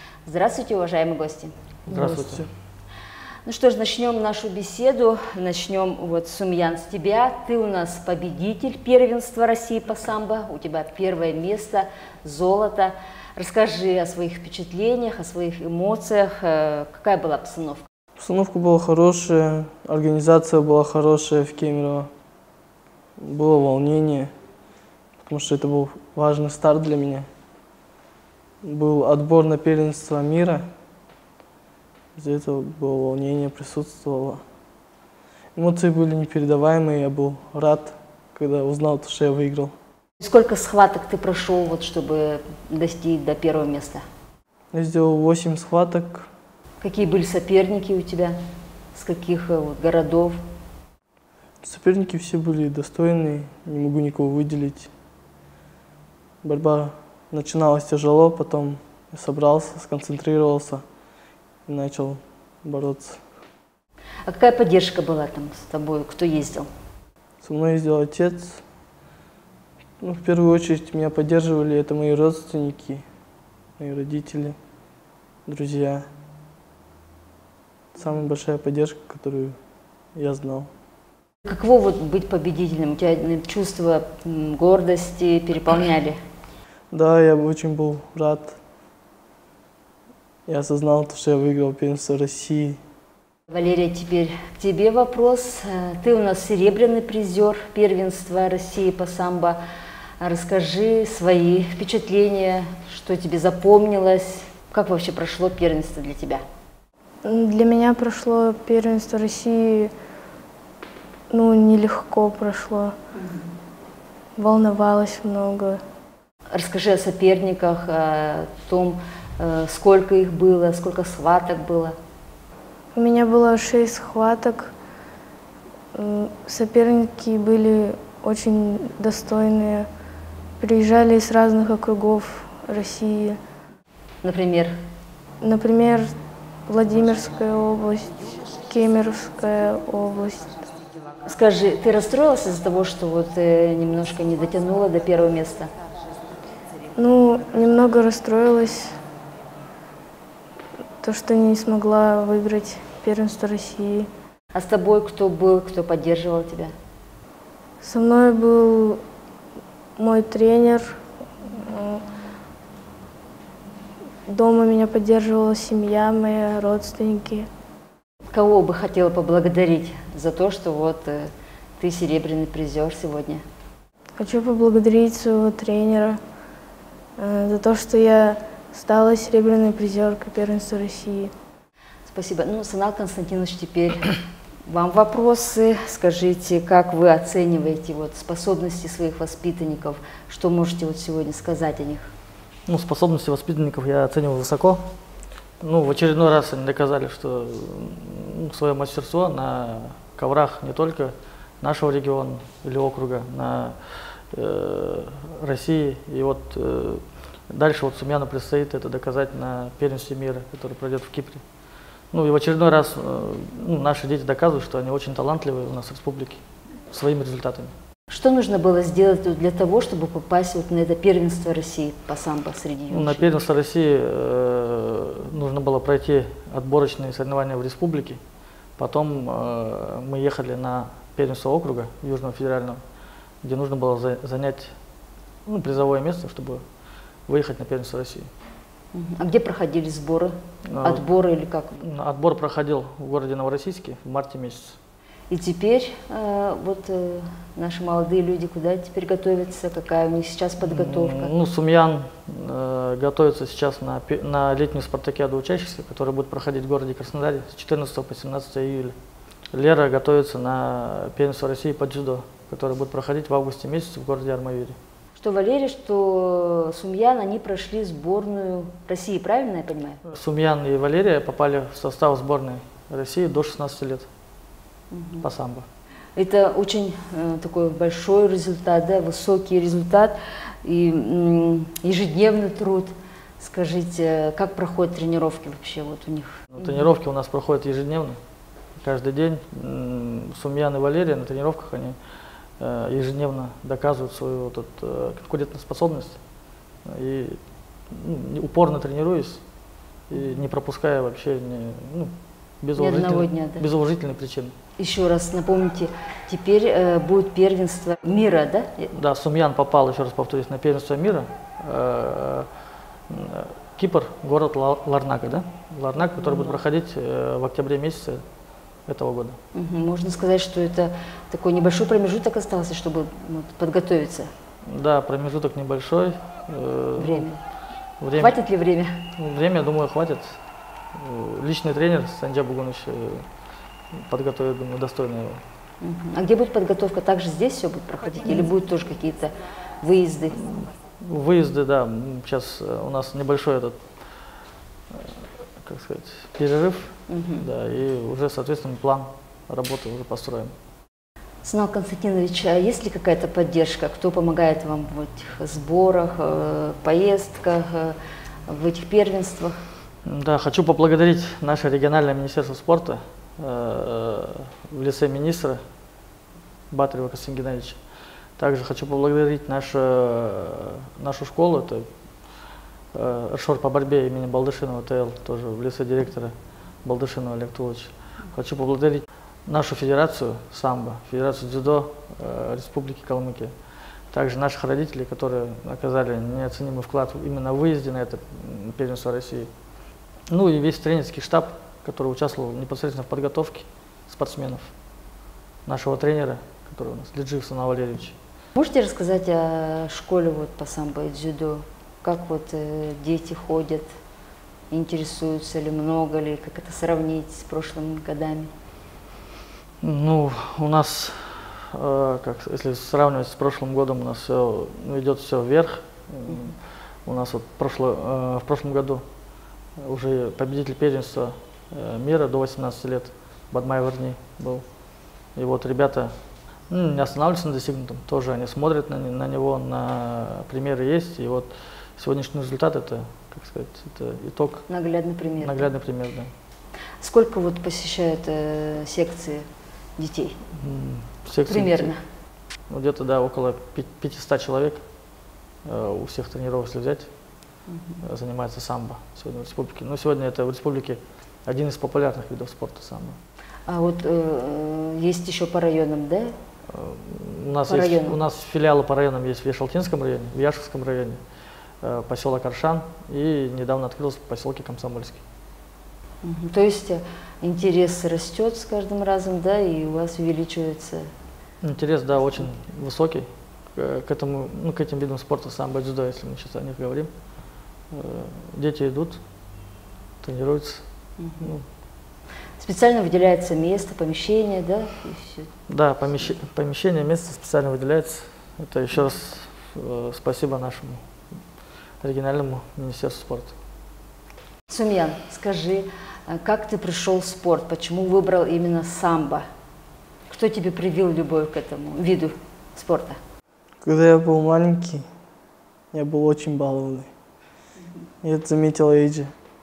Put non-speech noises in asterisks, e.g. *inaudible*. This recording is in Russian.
Здравствуйте, уважаемые гости. Здравствуйте. Ну что ж, начнем нашу беседу. Начнем вот, Сумьян, с тебя. Ты у нас победитель первенства России по самбо. У тебя первое место, золото. Расскажи о своих впечатлениях, о своих эмоциях. Э, какая была обстановка? Обстановка была хорошая, организация была хорошая в Кемерово. Было волнение, потому что это был важный старт для меня. Был отбор на первенство мира – из-за этого было волнение, присутствовало. Эмоции были непередаваемые, я был рад, когда узнал, что я выиграл. Сколько схваток ты прошел, вот, чтобы достичь до первого места? Я сделал 8 схваток. Какие были соперники у тебя? С каких э, вот, городов? Соперники все были достойные, не могу никого выделить. Борьба начиналась тяжело, потом я собрался, сконцентрировался – начал бороться. А какая поддержка была там с тобой? Кто ездил? Со мной ездил отец. Ну, в первую очередь меня поддерживали это мои родственники, мои родители, друзья. Самая большая поддержка, которую я знал. Каково вот быть победителем? У тебя чувства гордости переполняли? Да, я очень был рад я осознал, то, что я выиграл первенство России. Валерия, теперь к тебе вопрос. Ты у нас серебряный призер первенства России по самбо. Расскажи свои впечатления, что тебе запомнилось, как вообще прошло первенство для тебя? Для меня прошло первенство России, ну, нелегко прошло. Волновалась много. Расскажи о соперниках, о том, сколько их было, сколько схваток было? У меня было шесть схваток. Соперники были очень достойные. Приезжали из разных округов России. Например? Например, Владимирская область, Кемеровская область. Скажи, ты расстроилась из-за того, что вот э, немножко не дотянула до первого места? Ну, немного расстроилась то, что не смогла выиграть первенство России. А с тобой кто был, кто поддерживал тебя? Со мной был мой тренер. Дома меня поддерживала семья, мои родственники. Кого бы хотела поблагодарить за то, что вот э, ты серебряный призер сегодня? Хочу поблагодарить своего тренера э, за то, что я стала серебряной призеркой первенства России. Спасибо. Ну, Санал Константинович, теперь *clears throat* вам вопросы. Скажите, как вы оцениваете вот способности своих воспитанников? Что можете вот сегодня сказать о них? Ну, способности воспитанников я оцениваю высоко. Ну, в очередной раз они доказали, что ну, свое мастерство на коврах не только нашего региона или округа, на э, России. И вот э, Дальше вот Сумьяну предстоит это доказать на первенстве мира, который пройдет в Кипре. Ну и в очередной раз э, ну, наши дети доказывают, что они очень талантливые у нас в республике своими результатами. Что нужно было сделать для того, чтобы попасть вот на это первенство России по самбо среди юношей? Ну, на первенство России э, нужно было пройти отборочные соревнования в республике. Потом э, мы ехали на первенство округа Южного федерального, где нужно было за, занять ну, призовое место, чтобы выехать на первенство России. А где проходили сборы? А, Отборы или как? Отбор проходил в городе Новороссийске в марте месяце. И теперь э, вот э, наши молодые люди куда теперь готовятся? Какая у них сейчас подготовка? Ну, Сумьян э, готовится сейчас на, на летнюю спартакиаду учащихся, которая будет проходить в городе Краснодаре с 14 по 17 июля. Лера готовится на первенство России по дзюдо, которое будет проходить в августе месяце в городе Армавире что Валерий, что Сумьян, они прошли сборную России, правильно я понимаю? Сумьян и Валерия попали в состав сборной России до 16 лет по самбо. Это очень э, такой большой результат, да, высокий результат и м, ежедневный труд. Скажите, как проходят тренировки вообще вот у них? Ну, тренировки у нас проходят ежедневно, каждый день. Сумьян и Валерия на тренировках они э, ежедневно доказывают свою вот, эту, э, конкурентоспособность. И ну, упорно тренируюсь и не пропуская вообще ни, ну, без, Ни уважительной- дня, да. без уважительной причины. Еще раз напомните, теперь э, будет первенство мира, да? Да, Сумьян попал, еще раз повторюсь, на первенство мира. Э, э, Кипр, город Ла- Ларнака, да? Ларнак, который будет проходить э, в октябре месяце этого года. Можно сказать, что это такой небольшой промежуток остался, чтобы вот, подготовиться. Да, промежуток небольшой. э, Время. Время, Хватит ли время? время, думаю, хватит. Личный тренер Санджа Бугунович э, подготовит, думаю, достойно его. А где будет подготовка? Также здесь все будет проходить? Или будут тоже какие-то выезды? Выезды, да, сейчас э, у нас небольшой этот, как сказать, перерыв, Мгм. да, и уже, соответственно, план работы уже построен. Санал Константинович, а есть ли какая-то поддержка? Кто помогает вам в этих сборах, э, поездках, э, в этих первенствах? Да, хочу поблагодарить наше региональное министерство спорта э, в лице министра Батарева Константина Геннадьевича. Также хочу поблагодарить нашу, нашу школу, это э, РШОР по борьбе имени Балдышинова ТЛ, тоже в лице директора Балдышинова Олег Туловича. Хочу поблагодарить нашу федерацию самбо, федерацию дзюдо э, Республики Калмыкия. Также наших родителей, которые оказали неоценимый вклад именно в выезде на это первенство России. Ну и весь тренерский штаб, который участвовал непосредственно в подготовке спортсменов. Нашего тренера, который у нас, Лиджиев Санал Валерьевич. Можете рассказать о школе вот по самбо и дзюдо? Как вот э, дети ходят, интересуются ли много ли, как это сравнить с прошлыми годами? Ну, у нас, э, как, если сравнивать с прошлым годом, у нас все идет все вверх. У нас вот прошло, э, в прошлом году уже победитель первенства э, мира до 18 лет Бадмай Варни был. И вот ребята ну, не останавливаются на достигнутом, тоже они смотрят на, на него, на примеры есть. И вот сегодняшний результат это, как сказать, это итог, Наглядный пример. наглядный пример, да. Сколько вот посещают э, секции детей? Секции Примерно. Ну, где-то, да, около пи- 500 человек э, у всех тренеров, если взять, э, занимается самбо сегодня в республике. Но сегодня это в республике один из популярных видов спорта самбо. А вот э, есть еще по районам, да? Э, У нас, По есть, районам. у нас филиалы по районам есть в Ешалтинском районе, в Яшевском районе, поселок Аршан и недавно открылся в поселке Комсомольский. То есть э, интерес растет с каждым разом, да, и у вас увеличивается. Интерес, да, очень высокий э, к этому, ну, к этим видам спорта, самбо, дзюдо, если мы сейчас о них говорим. Э, Дети идут, тренируются. Ну, Специально выделяется место, помещение, да? И всё. Да, помещ- помещение, место специально выделяется. Это еще раз э, спасибо нашему региональному министерству спорта. Сумьян, скажи, а как ты пришел в спорт? Почему выбрал именно самбо? Кто тебе привил любовь к этому виду спорта? Когда я был маленький, я был очень балованный. И это заметила Эйджи,